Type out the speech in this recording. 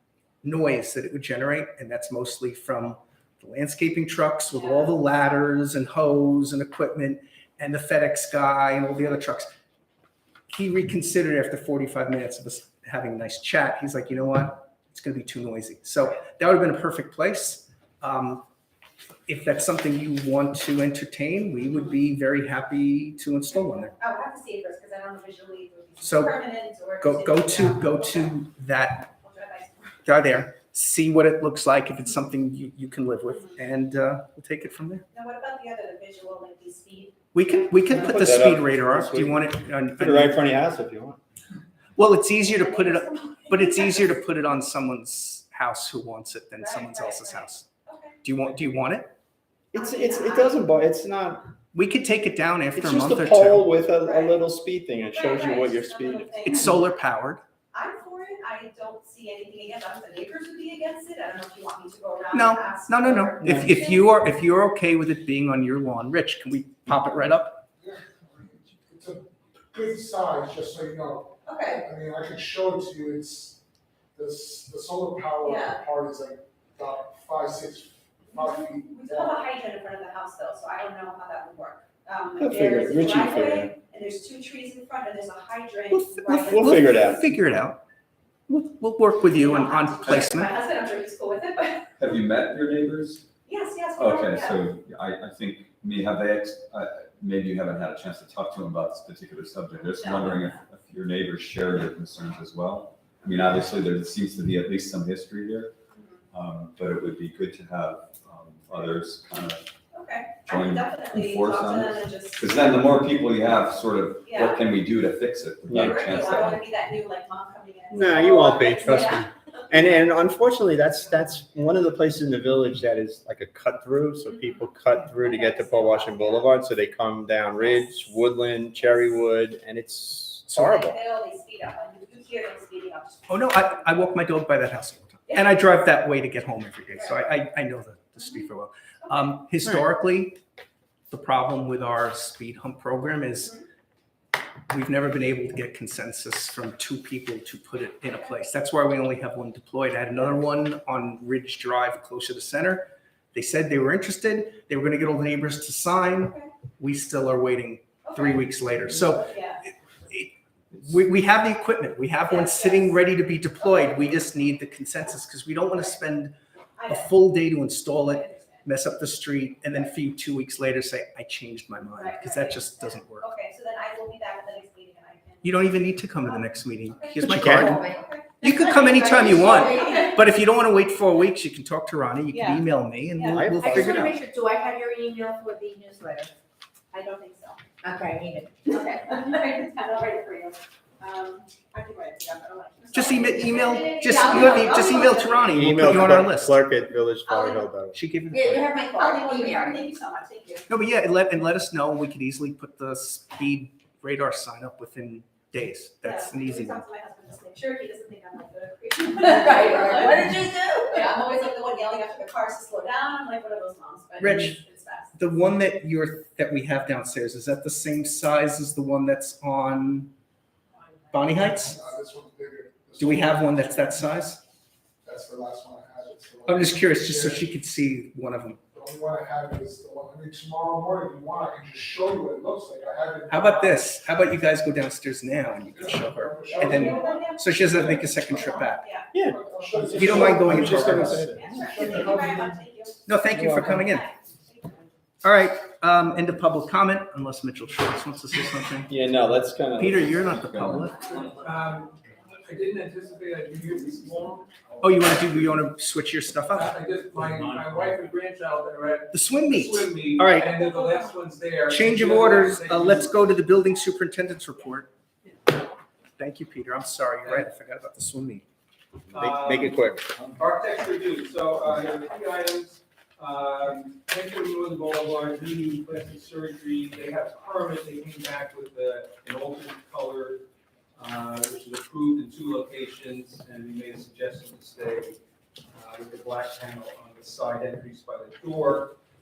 noise that it would generate, and that's mostly from the landscaping trucks with all the ladders and hose and equipment, and the FedEx guy and all the other trucks. He reconsidered after 45 minutes of us having a nice chat. He's like, you know what? It's going to be too noisy. So that would have been a perfect place. Um, if that's something you want to entertain, we would be very happy to install one there. I would have to see it first, because I don't know visually if it would be So, permanent or. Go go to go Okay. to that We'll drive by tomorrow. guy there. See what it looks like. If it's something you, you can live with, and uh, we'll take it from there. Now, what about the other, the visual, like the speed? We can we can Put put the that speed up radar this up. Do you week. want it? On, Put it right in front of your house if you want. Well, it's easier to put it up. up, But it's easier to put it on someone's house who wants it than Right, someone right, else's right. house. Okay, Do you want, do you want it? It's, it's, it doesn't, bo- it's not, We could take it down after it's a just month a or two. pole with a, a Right. little speed thing. It shows you Right, what right, your just another speed is. thing. It's solar powered. I'm for it, I don't see anything against, I don't know if the neighbors would be against it, I don't know if you want me to go around No, and ask. No, no, no. for- If, if you are, if you're okay with it being on your lawn, Rich, can we pop it right up? It's a good size, just so you know. Okay, I mean, I could show it to you, it's, this, the solar power Yeah. part is like about five, six, five feet. we still have a hydrant in front of the house though, so I don't know how that would work. Um, He'll figure there's it. a Richie will figure it driveway, and there's two trees in front, and there's a hydrant. We'll- right in we'll front. figure it out. Figure it out. We'll, we'll work with you on, on My placement. husband, I'm sure he's cool with it, but, Have you met your neighbors? yes, yes, we are, Okay, yeah. so I, I think, I mean, have they, ex- uh, maybe you haven't had a chance to talk to them about this particular subject. I'm Just No. wondering if, if your neighbors share your concerns as well. I mean, obviously, there seems to be at least some history here, Mm-hmm. um, but it would be good to have, um, others kind of, Okay, I Join can definitely and force talk to on them and just. because then the more people you have, sort of, Yeah. what can we do to fix it? Yeah, Without a right, you chance know, I to- wanna be that new like mom coming in. No, you won't be, Yeah. trust me. And, and unfortunately, that's, that's one of the places in the village that is like a cut through. So people cut through to get to Port Washington Boulevard. So they come down Ridge, Woodland, Cherrywood, and it's it's horrible. They always speed up, like you- you hear them speeding up. Oh, no, I, I walk my dog by that house all the time. And I drive that way to get home every day. So I, I, I know the, the speed very well. Um, historically, the problem with our speed hump program is we've never been able to get consensus from two people to put it in a place. That's why we only have one deployed. I had another one on Ridge Drive closer to center. They said they were interested. They were going to get all the neighbors to sign. Okay. We still are waiting three Okay. weeks later. So Yeah, we, we have the equipment. We have one Yes, sitting yes. ready to be deployed. We just need the consensus because we don't want to spend I a know. full day to install I it understand. mess up the street, and then for you two weeks later say, I changed my mind, because that just doesn't work. Okay, so then I will be back at the next meeting and I can. You don't even need to come to the next meeting. Here's But my you can. card. You could come anytime you want, Okay. but if you don't want to wait four weeks, you can talk to Ronnie, you Yeah. can email me, and Yeah. we'll, we'll I just figure it want to out. make sure, do I have your email for the newsletter? I don't think so. Okay, I need it. Okay, I'm not ready for you. Um, I can write it down, I don't like. Just email, email, just, Yeah, I'll you have, email. e- just I'll email to Ronnie, we'll Email put you on our clerk list. clerk at villagefargo.org. She gave you Yeah, you the. have my I'll card, leave you, email. thank you so much, thank you. No, but yeah, and let, and let us know, we could easily put the speed radar sign up within days. That's Yeah, an easy I one. talked to my husband this day. Sure, he doesn't think I'm like good at creating. Right, right. What did you do? Yeah, I'm always like the one yelling after the cars to slow down, I'm like one of those moms, but it's Rich. it's fast. The one that you're, that we have downstairs, is that the same size as the one that's on Bonnie Heights? Uh, this one's bigger. This Do we one- have one that's that size? That's the last one I had. It's the one- I'm just curious, just so she could see one of them. The only one I have is the one, I mean, tomorrow morning, if you want, I can just show you what it looks like, I have it. How about this? How about you guys go downstairs now and you can show her? and then- So she doesn't make a second trip back. I'll show If you don't mind going into our house. Yeah, sure. Thank you very much. Thank you. No, thank you for coming in. Bye. Thank you. All right, um, end of public comment, unless Mitchell Schwartz wants to say something. Yeah, no, that's kind of. Peter, you're not the public. Um, I didn't anticipate I'd be here this long. Oh, you wanna do, you wanna switch your stuff up? Uh, I I just, my, my wife and grandchild are at The swim the meet. swim meet. All right. And they're the last ones there. Change of The other orders, ones that uh, you- let's go to the building superintendent's report. Thank you, Peter. I'm sorry, you're right. I forgot about the swim meet. Make- Make it quick. Architects Um, review, so, uh, there are three items, um, Metro Northern Boulevard, new plastic surgery, they have permit, they came back with a, an alternate color, uh, which is approved in two locations, and we made a suggestion to stay, uh, with the black panel on the side entries by the door.